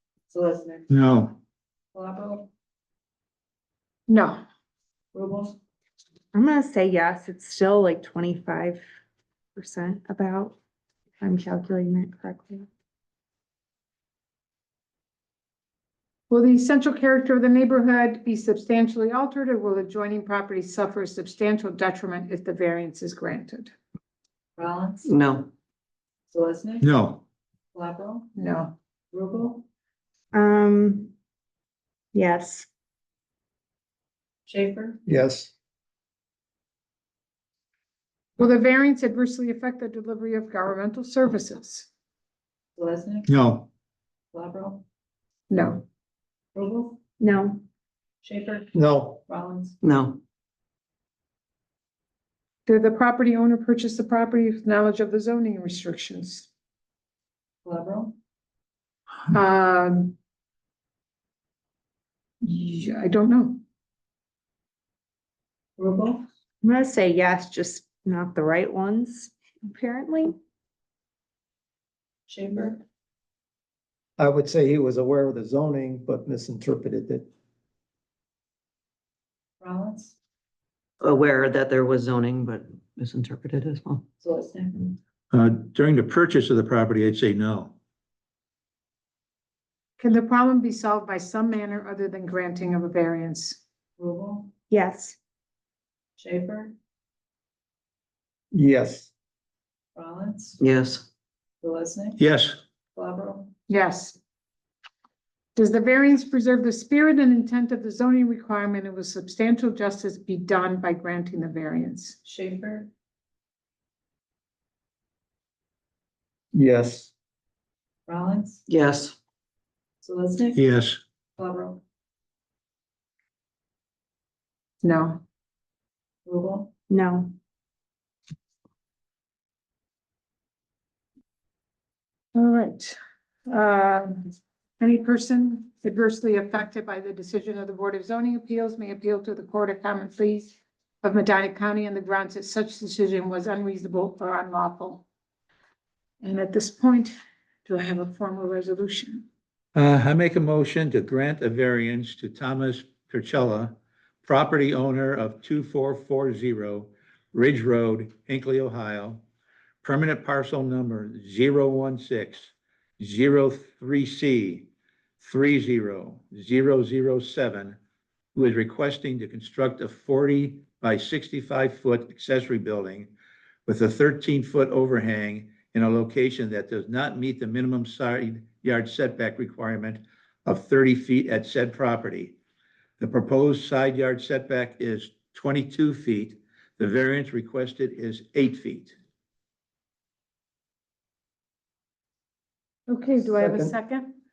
Solicitor, No, Flabo, No, Rubles, I'm gonna say yes. It's still like twenty-five percent about, if I'm calculating that correctly. Will the essential character of the neighborhood be substantially altered or will adjoining property suffer substantial detriment if the variance is granted? Rollins, No. Solicitor, no, Flabo, No. Rubel, Um, yes, Schaefer, yes, Will the variance adversely affect the delivery of governmental services? Solicitor, no, Flabo, No. Rubel, no, Schaefer, no, Rollins, No. Did the property owner purchase the property with knowledge of the zoning restrictions? Flabo, Um. yeah, I don't know. Rubel, I'm gonna say yes, just not the right ones, apparently. Schaefer, I would say he was aware of the zoning, but misinterpreted it. Rollins, Aware that there was zoning, but misinterpreted as well. Solicitor, uh, during the purchase of the property, I'd say no. Can the problem be solved by some manner other than granting of a variance? Rubel, Yes, Schaefer, Yes, Rollins, Yes. Solicitor, Yes, Flabo, Yes. Does the variance preserve the spirit and intent of the zoning requirement and will substantial justice be done by granting the variance? Schaefer, yes, Rollins, Yes. Solicitor, yes, Flabo, No. Rubel, no, All right. Um, Any person adversely affected by the decision of the Board of Zoning Appeals may appeal to the Court of Common Pleas of Medina County on the grounds that such decision was unreasonable or unlawful. And at this point, do I have a formal resolution? uh, I make a motion to grant a variance to Thomas Percella, property owner of two four four zero Ridge Road, Hinkley, Ohio, permanent parcel number zero one six zero three C three zero zero zero seven, who is requesting to construct a forty by sixty-five foot accessory building with a thirteen-foot overhang in a location that does not meet the minimum side yard setback requirement of thirty feet at said property. The proposed side yard setback is twenty-two feet. The variance requested is eight feet. Okay, do I have a Second.